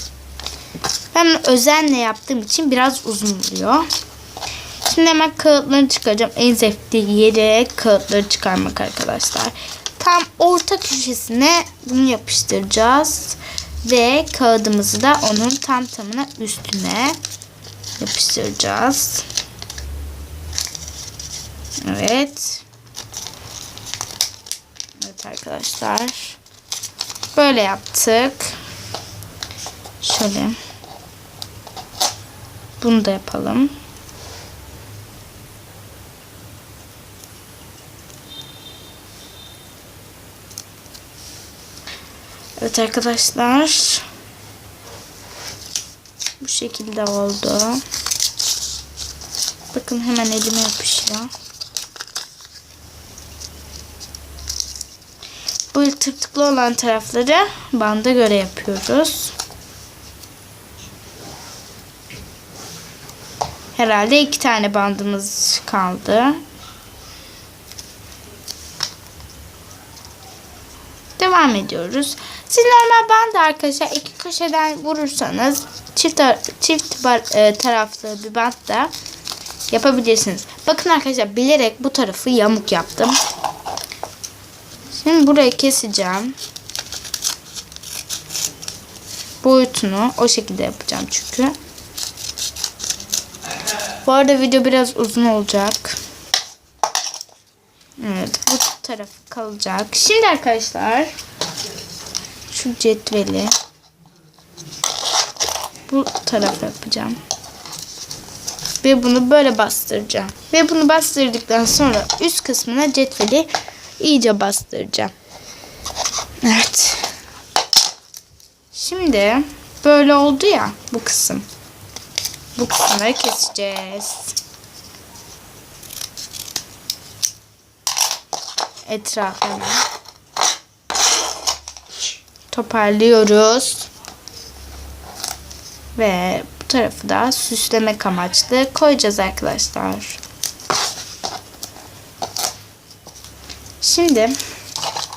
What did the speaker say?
Ben özenle yaptığım için biraz uzun oluyor. Şimdi hemen kağıtları çıkaracağım. En zevkli yeri kağıtları çıkarmak arkadaşlar. Tam orta köşesine bunu yapıştıracağız. Ve kağıdımızı da onun tam tamına üstüne yapıştıracağız. Evet. Evet arkadaşlar. Böyle yaptık. Şöyle. Bunu da yapalım. Evet arkadaşlar. Bu şekilde oldu. Bakın hemen elime yapışıyor. Bu tırtıklı olan tarafları banda göre yapıyoruz. Herhalde iki tane bandımız kaldı. Devam ediyoruz. Siz normal bandı arkadaşlar iki köşeden vurursanız çift çift bar, e, taraflı bir bant da yapabilirsiniz. Bakın arkadaşlar bilerek bu tarafı yamuk yaptım. Şimdi burayı keseceğim. Boyutunu o şekilde yapacağım çünkü. Bu arada video biraz uzun olacak. Evet tarafı kalacak. Şimdi arkadaşlar şu cetveli bu tarafa yapacağım. Ve bunu böyle bastıracağım. Ve bunu bastırdıktan sonra üst kısmına cetveli iyice bastıracağım. Evet. Şimdi böyle oldu ya bu kısım. Bu kısımları keseceğiz. Etrafını toparlıyoruz. Ve bu tarafı da süslemek amaçlı koyacağız arkadaşlar. Şimdi